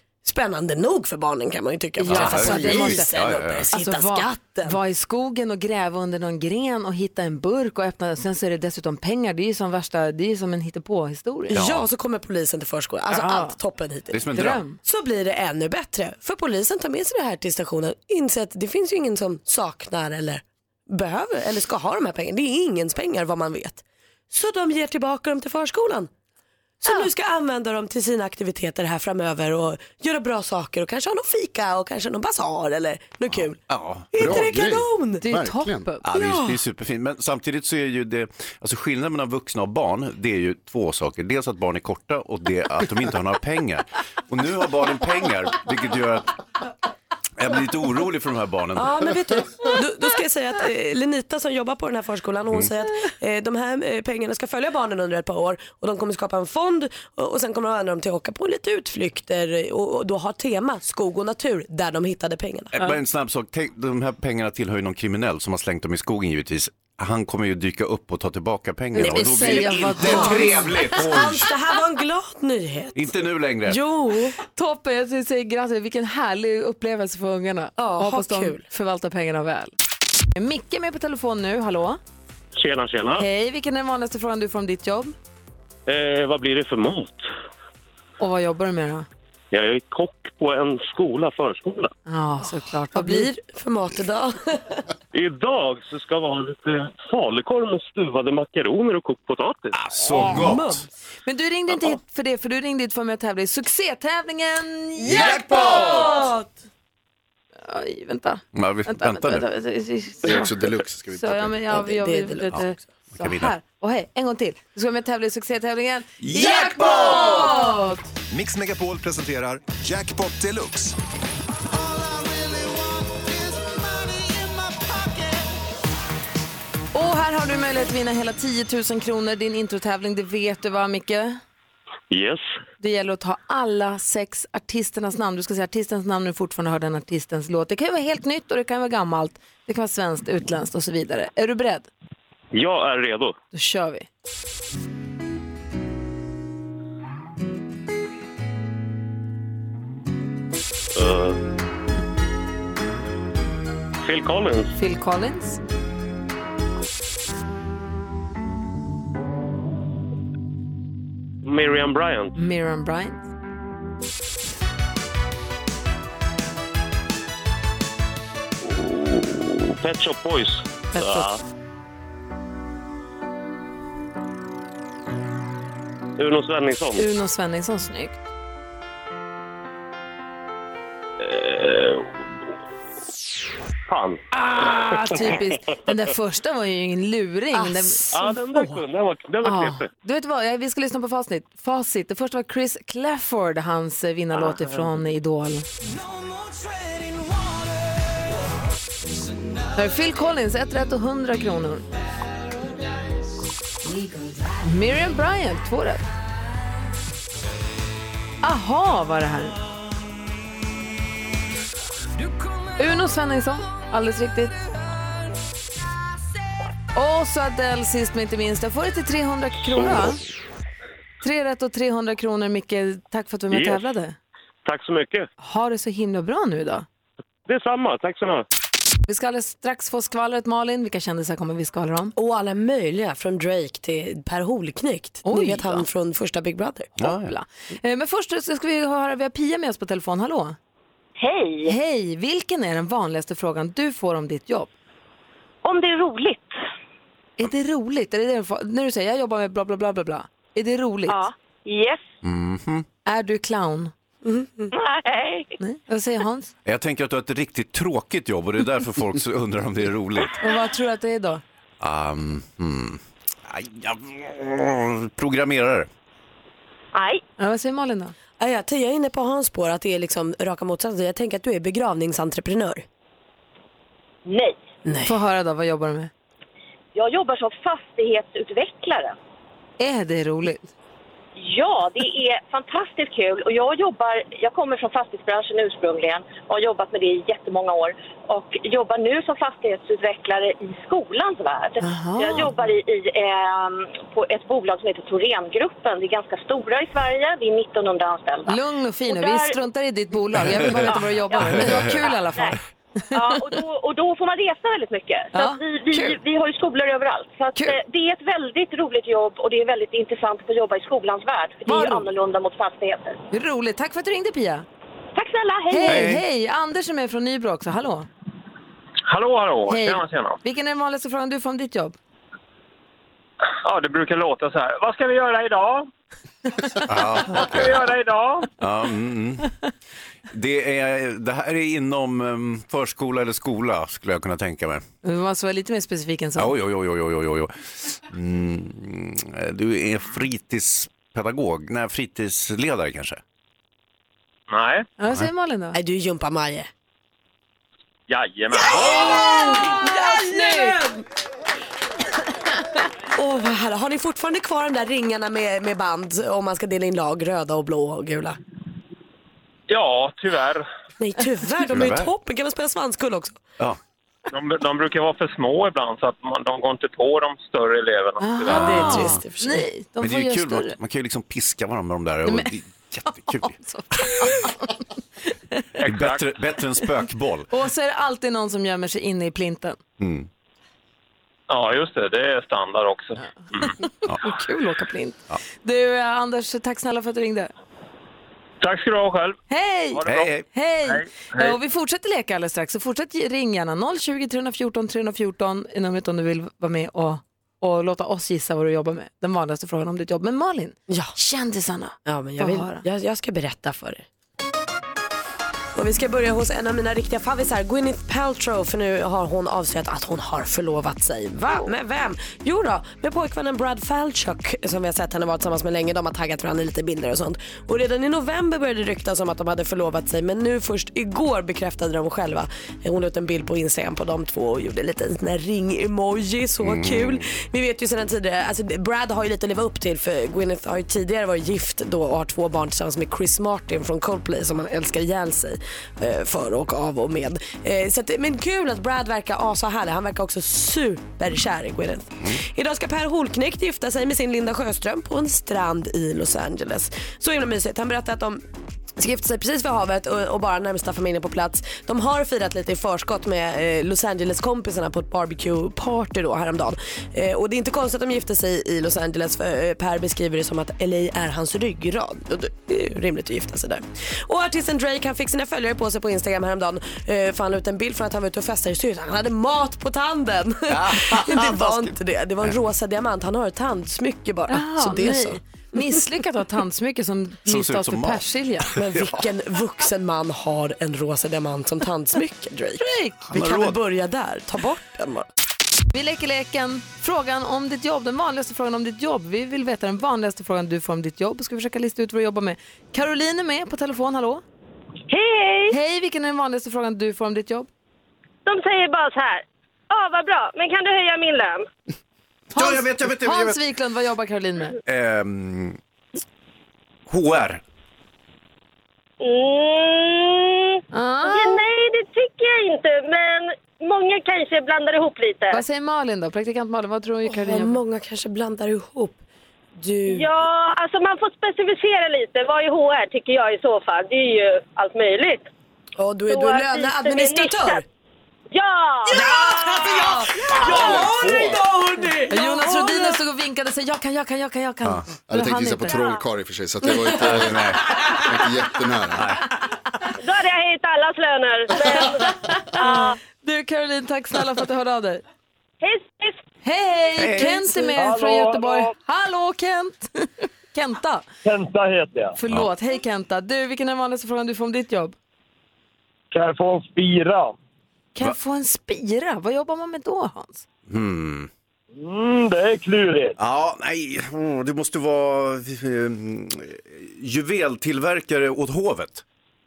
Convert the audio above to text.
Spännande nog för barnen kan man ju tycka. Ja, Ja, alltså, det polisen måste- Ja, ja, ja. och börjar Alltså, hitta var- skatten. Var i skogen och gräva under någon gren och hitta en burk och öppna. Sen så är det dessutom pengar. Det är ju som, värsta, det är ju som en hittepåhistoria. Ja. så kommer polisen till förskolan. Alltså Ja. allt toppen hittills. Det är som en dröm. Dröm. så blir det ännu bättre. För polisen tar med sig det här till stationen, inser att det finns ju ingen som saknar eller behöver eller ska ha de här pengarna. Det är ingens pengar vad man vet. Så de ger tillbaka dem till förskolan. Så nu ska använda dem till sina aktiviteter här framöver och göra bra saker och kanske ha någon fika och kanske någon basar eller något kul. Ja, Är bra. inte det grej. kanon? Det är ju Verkligen. toppen. Ja, det, är, det är superfint. Men samtidigt så är ju det, alltså skillnaden mellan vuxna och barn, det är ju två saker. Dels att barn är korta och det att de inte har några pengar. Och nu har barnen pengar, vilket gör att Jag blir lite orolig för de här barnen. Ja, men vet du, då, då ska jag säga att eh, Lenita som jobbar på den här förskolan, hon Mm. säger att eh, de här eh, pengarna ska följa barnen under ett par år och de kommer skapa en fond och, och sen kommer de använda dem till att åka på lite utflykter och, och då har tema skog och natur där de hittade pengarna. Eh, Bara en snabb sak, Tänk, de här pengarna tillhör ju någon kriminell som har slängt dem i skogen givetvis. Han kommer ju dyka upp och ta tillbaka pengarna Nej, och men då blir säga det vad inte då? trevligt. Oj. Hans, det här var en glad nyhet. Inte nu längre. Jo. Toppen, jag säger grattis. Vilken härlig upplevelse för ungarna. Ja, hoppas ha de kul. förvaltar pengarna väl. Micke är med på telefon nu, hallå. Tjena, tjena. Hej, vilken är den vanligaste frågan du får om ditt jobb? Eh, vad blir det för mat? Och vad jobbar du med då? Jag är kock på en skola, förskola. Ja, såklart. Vad blir för mat idag? Idag så ska det vara lite falukorv med stuvade makaroner och kokt potatis. Så Men du ringde inte hit för det, för du ringde hit för att vara med och tävla i succétävlingen Jackpot! Oj, vänta. Ja, vi, vänta, vänta, nu. vänta. Det är också deluxe. Ska vi Så, ja, men jag, jag, jag, jag, så kan vinna. här. Och hej, en gång till. Du ska vara med och tävla i succétävlingen Jackpot! Mix Megapol presenterar Jackpot Deluxe. Och här har du möjlighet att vinna hela 10 000 kronor, din introtävling. Det vet du va, Micke? Yes. Det gäller att ta alla sex artisternas namn. Du ska säga artistens namn när du fortfarande hör den artistens låt. Det kan ju vara helt nytt och det kan ju vara gammalt. Det kan vara svenskt, utländskt och så vidare. Är du beredd? Jag är redo. Då kör vi. Eh, Phil Collins. Phil Collins, Miriam Bryant. Miriam Bryant, Pet Shop Boys. Ah. Pet Shop. Ja. Uno Svenningsson. Uno Svenningsson, snyggt. Eh, fan. Ah, typiskt. Den där första var ju ingen luring. Den, Ja, Ah, den där kunde. Den var, den var Ah, knepig. du vet vad, jag- vi ska lyssna på facit. facit. Det första var Chris Clafford, hans eh, vinnarlåt ifrån Idol. Här är Phil Collins, ett rätt och 100 kronor. Miriam Bryant, två rätt. Aha var det här. Uno Svenningsson, alldeles riktigt. Och så Adele sist men inte minst. Jag får det till 300 kronor. va? Tre rätt och 300 kronor, Micke. Tack för att du var med och Yes. tävlade. Tack så mycket. Ha det så himla bra nu då. Detsamma. Tack så mycket. Vi ska alldeles strax få skvallret, Malin. Vilka kändisar kommer vi skvallra om? Och alla möjliga, från Drake till Per Holknekt. Ni Oj vet då. han från första Big Brother. Hoppla. Eh, Men först så ska vi höra, vi har Pia med oss på telefon. Hallå? Hej! Hej! Vilken är den vanligaste frågan du får om ditt jobb? Om det är roligt. Är det roligt? Är det det du får- när du säger jag jobbar med bla bla bla bla bla. Är det roligt? Ja. Yes. Mhm. Är du clown? Mm, Nej. Nej. Vad säger Hans? Jag tänker att du har ett riktigt tråkigt jobb och det är därför folk så undrar om det är roligt. Och vad tror du att det är då? Um, mm. Aj, ja, programmerare. Nej. Ja, vad säger Malin då? Ja, jag, jag är inne på Hans spår att det är liksom raka motsatsen. Jag tänker att du är begravningsentreprenör. Nej. Få höra då, vad jobbar du med? Jag jobbar som fastighetsutvecklare. Är det roligt? Ja, det är fantastiskt kul och jag jobbar, jag kommer från fastighetsbranschen ursprungligen och har jobbat med det i jättemånga år och jobbar nu som fastighetsutvecklare i skolans värld. Aha. Jag jobbar i, i, ehm, på ett bolag som heter Thorengruppen. Det är ganska stora i Sverige, det är 1900 anställda. Lugn och fin. Och och Vi där- struntar i ditt bolag. Jag vill bara veta vad du jobbar med. Men det var kul i alla fall. Ja, och då, och då får man resa väldigt mycket. Så Ja, att vi, vi, vi har ju skolor överallt. Så att, eh, det är ett väldigt roligt jobb och det är väldigt intressant att få jobba i skolans värld. För det är ju annorlunda mot Mm. fastigheter. Roligt. Tack för att du ringde Pia. Tack snälla, hej! Hej, hej. Anders som är från Nybro också. Hallå. Hallå, hallå! Hej. Tjena, tjena. Vilken är den vanligaste frågan du får om ditt jobb? Ja, det brukar låta så här. Vad ska vi göra idag? Vad ska vi göra idag? Ja, mm, mm. Det, är, det här är inom um, förskola eller skola skulle jag kunna tänka mig. Du måste vara lite mer specifik än så. Ja, Oj, oj, oj, oj, oj, oj, oj. Mm, du är fritidspedagog, nej fritidsledare kanske? Nej. Ja, vad säger Malin då? Nej, du är Jumpa Maje. Jajamän! Snyggt! Åh, vad härligt. Har ni fortfarande kvar de där ringarna med, med band om man ska dela in lag, röda och blå och gula? Ja, tyvärr. Nej, tyvärr. De är ju Tyvärr. toppen. Kan man spela svanskul också? Ja. De, de brukar vara för små ibland så att man, de går inte på de större eleverna. tyvärr. i och för sig. Nej, de Men det får är ju göra kul, man, större. man kan ju liksom piska varandra med de där. Och Men- det är jättekul. Det är bättre, bättre än spökboll. Och så är det alltid någon som gömmer sig inne i plinten. Ja, just det. Det är standard också. Mm. Vad kul att åka plint. Du, eh, Anders, tack snälla för att du ringde. Tack ska du ha själv. Hej! Ha det bra. Hej, Hej! Hej, hej. Eh, Och vi fortsätter leka alldeles strax, så fortsätt ge- ring gärna. 020 314 314 är numret om du vill vara med och, och låta oss gissa vad du jobbar med. Den vanligaste frågan om ditt jobb. Men Malin, ja. kändisarna. Ja, men jag, Få vill, höra. jag, jag ska berätta för er. Och vi ska börja hos en av mina riktiga favvisar, Gwyneth Paltrow, för nu har hon avslöjat att hon har förlovat sig. Va? Med vem? Jo då, med pojkvännen Brad Falchuk som vi har sett henne vara tillsammans med länge. De har taggat varandra i lite bilder och sånt. Och redan i november började det ryktas om att de hade förlovat sig men nu först igår bekräftade de själva. Hon la ut en bild på Instagram på de två och gjorde lite sån här ring-emoji, så Mm. kul. Vi vet ju sedan tidigare, alltså Brad har ju lite att leva upp till för Gwyneth har ju tidigare varit gift då och har två barn tillsammans med Chris Martin från Coldplay som han älskar ihjäl sig eh, för och av och med. Eh, så att, men kul att Brad verkar ashärlig, han verkar också superkär i Gwyneth. Idag ska Per Holknekt gifta sig med sin Linda Sjöström på en strand i Los Angeles. Så himla mysigt, han berättar att de ska gifta sig precis vid havet och, och bara närmsta familjen på plats. De har firat lite i förskott med eh, Los Angeles-kompisarna på ett barbecue-party då häromdagen. Eh, och det är inte konstigt att de gifte sig i Los Angeles för eh, Per beskriver det som att LA är hans ryggrad. Och det- det är ju rimligt att gifta sig där. Och artisten Drake han fick sina följare på sig på Instagram häromdagen eh, för han la ut en bild från att han var ute och festade i studion. Han hade mat på tanden. det var inte det. Det var en rosa diamant. Han har ett tandsmycke bara. Ah, så det är nej. så. Misslyckat att ha ett tandsmycke som Som knyts ser ut av som till mat. persilja. Men vilken vuxen man har en rosa diamant som tandsmycke, Drake? Han Vi har kan väl råd. börja där, ta bort den bara. Vi leker leken frågan om ditt jobb, den vanligaste frågan om ditt jobb. Vi vill veta den vanligaste frågan du får om ditt jobb. Ska försöka lista ut vad du jobbar med. Caroline är med på telefon, hallå? Hej! Hej, vilken är den vanligaste frågan du får om ditt jobb? De säger bara så här. Ja, vad bra, men kan du höja min lön? Ja, jag vet, jag vet, jag vet. Hans Wiklund, vad jobbar Caroline med? Ehm, HR. Mm. Ah. Ja, nej, det tycker jag inte, men många kanske blandar ihop lite. Vad säger Malin då? Praktikant Malin, vad tror du Caroline vad jobbar med? Många kanske blandar ihop. Du... Ja, alltså man får specificera lite. Vad är HR tycker jag i så fall? Det är ju allt möjligt. Ja, du är- Så du är att vi- löneadministratör. det är nytt- Ja! Ja! Jag har det idag, hörni! Jag Jonas har Rhodiner det. stod och vinkade och sa jag kan, jag kan, jag kan, jag kan. Ja. Men Jag tänkte han gissa på inte. trollkarl i och för sig, så att det var inte, inte jättenära. Då hade jag höjt allas löner. Men... ja. Du Caroline, tack snälla för att du hörde av dig. Hiss, hiss. Hej! Hej. Kent är med Hallå, från Göteborg. Hallå, hallå. Kent! Kenta. Kenta heter jag. Förlåt, hej Kenta. Du, vilken är den vanligaste frågan du får om ditt jobb? Kan jag få en spira? Kan Va? jag få en spira? Vad jobbar man med då Hans? Hmm. Mm, det är klurigt. Ja, nej, oh, du måste vara ehm, juveltillverkare åt hovet.